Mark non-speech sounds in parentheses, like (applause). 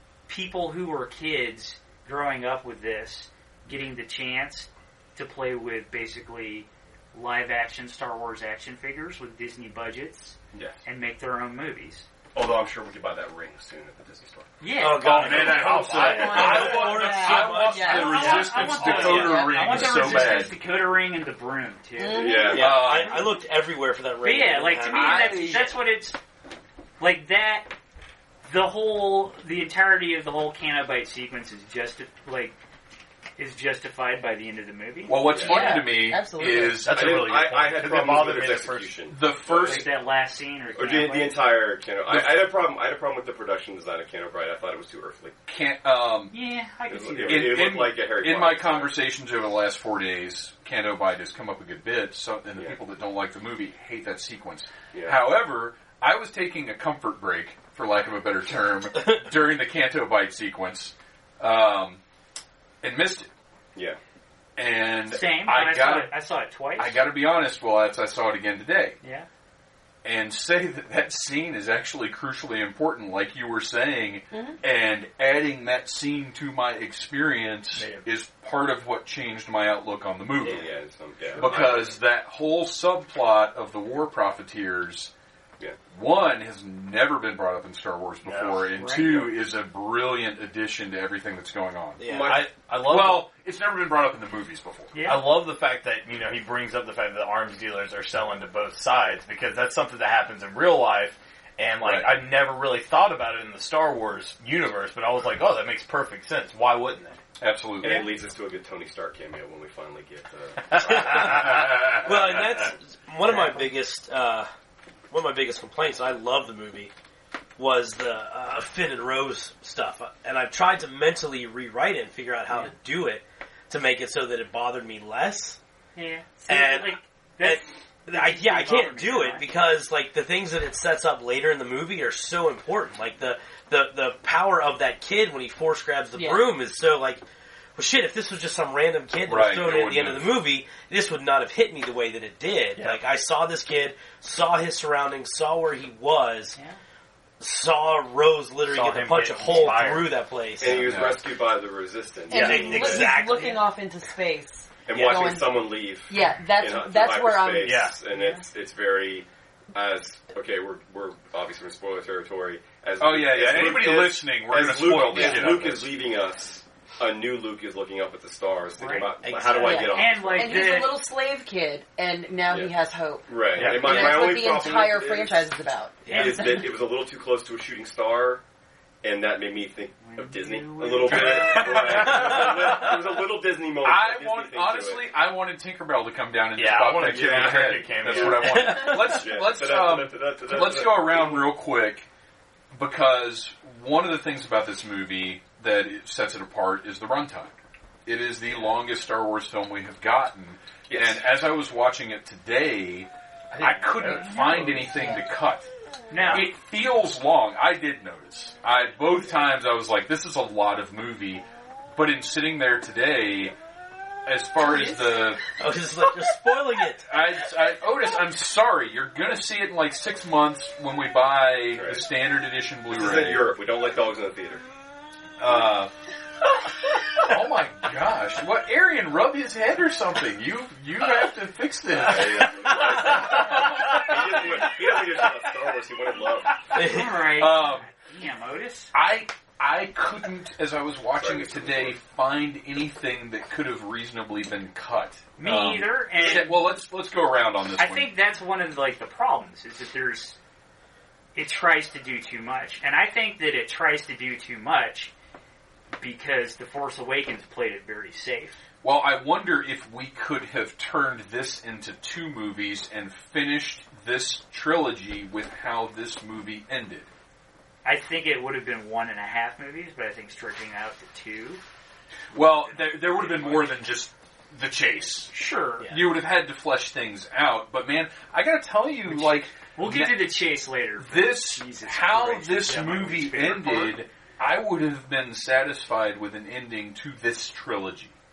people who were kids growing up with this getting the chance to play with basically live action Star Wars action figures with Disney budgets Yes. and make their own movies. Although I'm sure we could buy that ring soon at the Disney store. Yeah. Oh, God. Man, I hope so. I want- I want- I want Yeah. The I want- I resistance want decoder yeah. ring I want the is so Resistance bad. Dakota ring and the broom, too. Mm-hmm. Yeah. Yeah, Uh, I, I looked everywhere for that But ring. yeah, like to me, I- that's, that's what it's like. That the whole, the entirety of the whole Cannabite sequence is just like is justified by the end of the movie. Well, what's funny Yeah, to me absolutely. is That's I, a really good I, I point. had Did they problems bother with to its make it first? execution. the like first. that last scene, or, Or the, Cannabite. the entire Cano. I, I had a problem. I had a problem with the production design of Cano Bright. I thought it was too earthly. Can, um, yeah, I can It, see looked- that. it looked like a Harry in my Potter. conversations over the last four days, Kando Bite has come up a good bit, so, and the Yeah. people that don't like the movie hate that sequence. Yeah. However, I was taking a comfort break, for lack of a better (laughs) term, during the Canto Bite sequence, um, and missed it. yeah. And Same. I I saw gotta, it. I saw it twice. I gotta be honest. Well, as I saw it again today, yeah, and say that that scene is actually crucially important, like you were saying, Mm-hmm. and adding that scene to my experience Yeah. is part of what changed my outlook on the movie. Yeah. yeah, it's some, yeah. Because that whole subplot of the war profiteers, Yeah. one, has never been brought up in Star Wars before, and right. two, is a brilliant addition to everything that's going on. Yeah. I, I love Well, it's never been brought up in the movies before. I yeah. love the fact that, you know, he brings up the fact that the arms dealers are selling to both sides because that's something that happens in real life. And like, Right. I never really thought about it in the Star Wars universe, but I was like, oh, that makes perfect sense. Why wouldn't it? Absolutely. and it leads us to a good Tony Stark cameo when we finally get the. well, and that's one of my biggest uh, one of my biggest complaints. I love the movie. Was the uh, Finn and Rose stuff, and I've tried to mentally rewrite it and figure out how to do it to make it so that it bothered me less. yeah. and- like that, And I, yeah, I can't do Right. it because like the things that it sets up later in the movie are so important. Like the the the power of that kid when he force grabs the Yeah. broom is so like. Well, shit! If this was just some random kid that Right, was thrown it in at the end of wouldn't the movie, this would not have hit me the way that it did. Like I saw this kid, saw his surroundings, saw where he was, yeah. saw Rose literally Saw get him to punch a get hole inspired. through that place. and he was Yeah. rescued by the Resistance. And Yeah. he's, loo- he's Exactly. looking off into space. And Yeah. watching Going- someone leave. Yeah, that's you know, through that's where I'm. hyperspace, Yeah. And it's it's very. As okay, we're we're obviously in spoiler territory. As Oh yeah, yeah. as Luke Anybody is- listening, we're as going to Luke, spoil the as shit out of Luke this. is leading us, a new Luke is looking up at the stars, thinking Right. about how do I Exactly. get off? And like And he's the a little slave kid, and now he Yeah. has hope. right. Yeah. And And my, my that's what only the problem entire with it is- franchise is about. is that it was a little too close to a shooting star, and that made me think of Disney a you little bit. There was a little Disney moment. a I Disney want thing to honestly, it. I wanted Tinkerbell to come down and Yeah, just I pop wanna that give kid in her the a head. (laughs) cameo. That's what I want. Let's Yeah. uh, let's Da-da, um, da-da, da-da, da-da, let's da-da. go around real quick. because one of the things about this movie that it sets it apart is the runtime. It is the longest Star Wars film we have gotten, Yes. and as I was watching it today, I, couldn't find anything to cut. Now, It feels long. I did notice. I both times I was like, "This is a lot of movie," but in sitting there today, as far as the I was just like, you're spoiling it. (laughs) I, I, Otis, I'm sorry. You're gonna see it in like six months when we buy Right. the standard edition This is in Blu-ray. Europe. We don't like dogs in the (laughs) theater. Uh, (laughs) oh my gosh! What Arian rub his head or something? You you have to fix this. he doesn't even- he doesn't even know about Star Wars. He wanted love. all right, Um, damn Otis. I I couldn't, as I was watching it today, find anything that could have reasonably been cut. Me Um, either, yeah, and well, let's let's go around on this. I one. think that's one of like the problems is that there's it tries to do too much, and I think that it tries to do too much because the Force Awakens played it very safe. Well, I wonder if we could have turned this into two movies and finished this trilogy with how this movie ended. I think it would have been one and a half movies, but I think stretching out to two. Well, there, there would have been more than just the chase. Sure, Yeah. You would have had to flesh things out, but man, I gotta tell you, like, we'll get to the chase later. this Jesus how Christ, this yeah, my movie least favorite part. ended, I would have been satisfied with an ending to this trilogy.